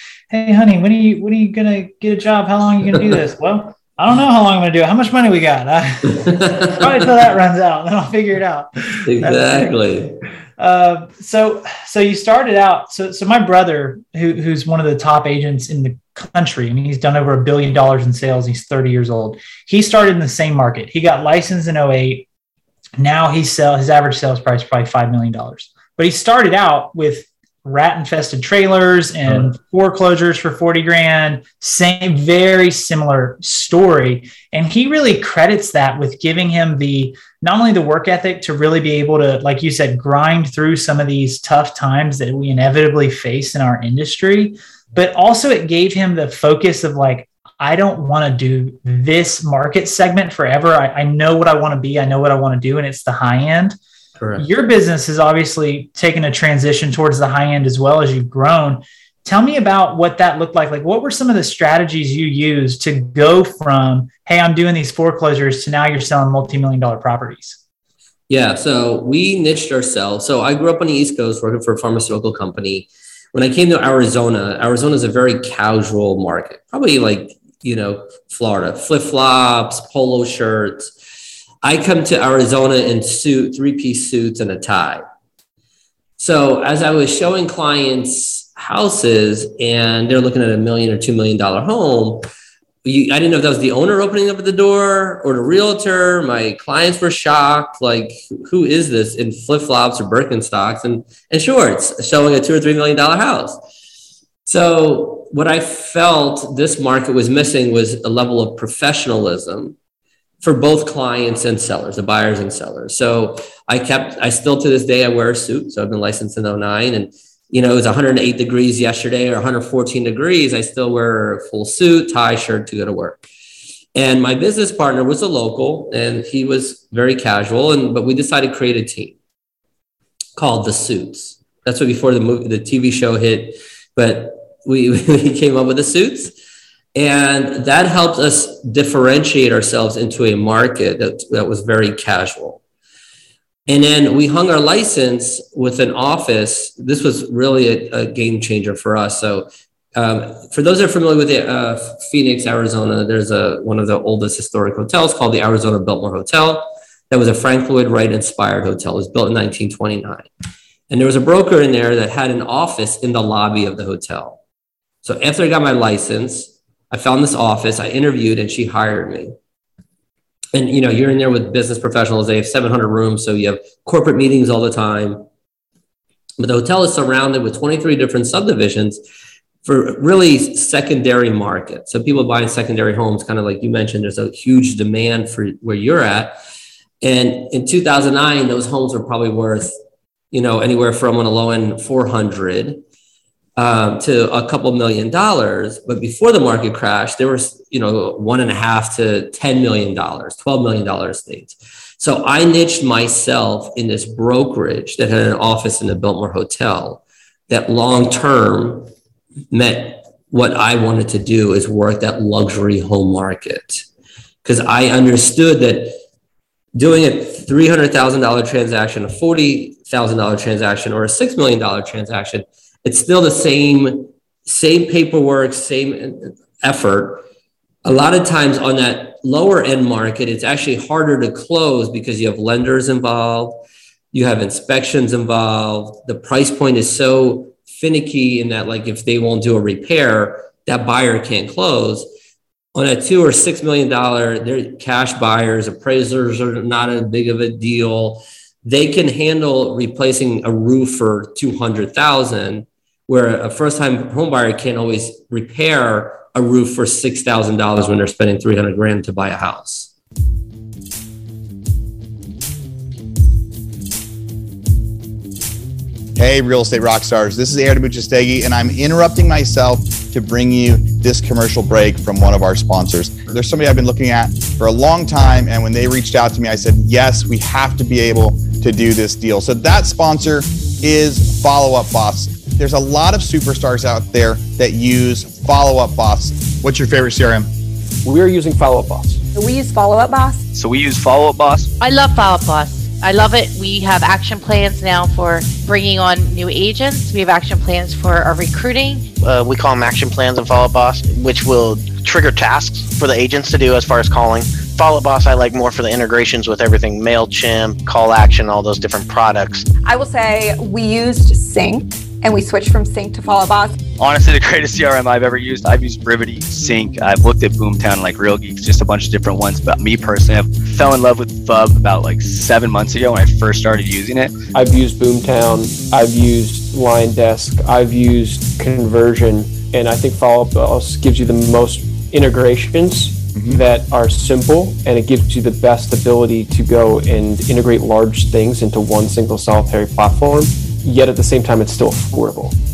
hey honey, when are you when are you gonna get a job? How long are you gonna do this? well, I don't know how long I'm gonna do it. How much money we got? probably till that runs out, then I'll figure it out. Exactly. Uh, so so you started out so so my brother who, who's one of the top agents in the country I mean he's done over a billion dollars in sales he's 30 years old he started in the same market he got licensed in 08 now he sell his average sales price is probably five million dollars but he started out with rat infested trailers and foreclosures for 40 grand. Same very similar story. And he really credits that with giving him the not only the work ethic to really be able to like you said grind through some of these tough times that we inevitably face in our industry but also it gave him the focus of like i don't want to do this market segment forever. I, I know what i want to be. I know what i want to do and it's the high end Correct. Your business has obviously taken a transition towards the high end as well as you've grown. Tell me about what that looked like. Like, what were some of the strategies you used to go from, hey, I'm doing these foreclosures to now you're selling multi million dollar properties? Yeah. So we niched ourselves. So I grew up on the East Coast working for a pharmaceutical company. When I came to Arizona, Arizona is a very casual market, probably like, you know, Florida, flip flops, polo shirts I come to Arizona in suit, three piece suits and a tie. So as I was showing clients houses and they're looking at a million or two million dollar home, you, I didn't know if that was the owner opening up at the door or the realtor. My clients were shocked, like, who is this in flip flops or Birkenstocks and, and shorts showing a two or three million dollar house? So what I felt this market was missing was a level of professionalism for both clients and sellers, the buyers and sellers. So I kept, I still to this day, I wear a suit. So I've been licensed in 09 and, you know, it was 108 degrees yesterday or 114 degrees. I still wear a full suit, tie, shirt to go to work. And my business partner was a local and he was very casual. And, but we decided to create a team called the suits. That's what before the movie, the TV show hit. But we, we came up with the suits. And that helped us differentiate ourselves into a market that, that was very casual. And then we hung our license with an office. This was really a, a game changer for us. So, um, for those that are familiar with uh, Phoenix, Arizona, there's a one of the oldest historic hotels called the Arizona Biltmore Hotel. That was a Frank Lloyd Wright inspired hotel. It was built in 1929. And there was a broker in there that had an office in the lobby of the hotel. So after I got my license, I found this office, I interviewed, and she hired me. And you know you're in there with business professionals they have 700 rooms so you have corporate meetings all the time. But the hotel is surrounded with 23 different subdivisions for really secondary market. So people buying secondary homes kind of like you mentioned there's a huge demand for where you're at. And in 2009 those homes were probably worth you know anywhere from on a low end 400 um, to a couple million dollars. But before the market crash, there was, you know, one and a half to $10 million, $12 million estates. So I niched myself in this brokerage that had an office in the Biltmore Hotel that long term meant what I wanted to do is work that luxury home market. Because I understood that doing a $300,000 transaction, a $40,000 transaction, or a $6 million transaction it's still the same same paperwork, same effort. A lot of times on that lower end market, it's actually harder to close because you have lenders involved, you have inspections involved. The price point is so finicky in that, like, if they won't do a repair, that buyer can't close. On a two or six million dollar, they're cash buyers, appraisers are not a big of a deal. They can handle replacing a roof for 200,000 where a first time homebuyer can't always repair a roof for $6,000 when they're spending 300 grand to buy a house. Hey, real estate rock stars. This is Aaron Amuchastegui, and I'm interrupting myself to bring you this commercial break from one of our sponsors. There's somebody I've been looking at for a long time, and when they reached out to me, I said, Yes, we have to be able to do this deal. So that sponsor is Follow Up Boss. There's a lot of superstars out there that use Follow Up Boss. What's your favorite CRM? We're using Follow Up Boss. We use Follow Up Boss. So we use Follow Up Boss. I love Follow Up Boss. I love it. We have action plans now for bringing on new agents. We have action plans for our recruiting. Uh, we call them action plans and Follow Up Boss, which will trigger tasks for the agents to do as far as calling. Follow Up Boss, I like more for the integrations with everything MailChimp, Call Action, all those different products. I will say we used Sync and we switched from Sync to Follow Boss. Honestly, the greatest CRM I've ever used. I've used Brivity, Sync. I've looked at Boomtown, like Real Geeks, just a bunch of different ones. But me personally, I fell in love with Fub about like seven months ago when I first started using it. I've used Boomtown. I've used Lion Desk. I've used Conversion, and I think Follow Up Boss gives you the most integrations Mm-hmm. that are simple and it gives you the best ability to go and integrate large things into one single solitary platform yet at the same time it's still affordable.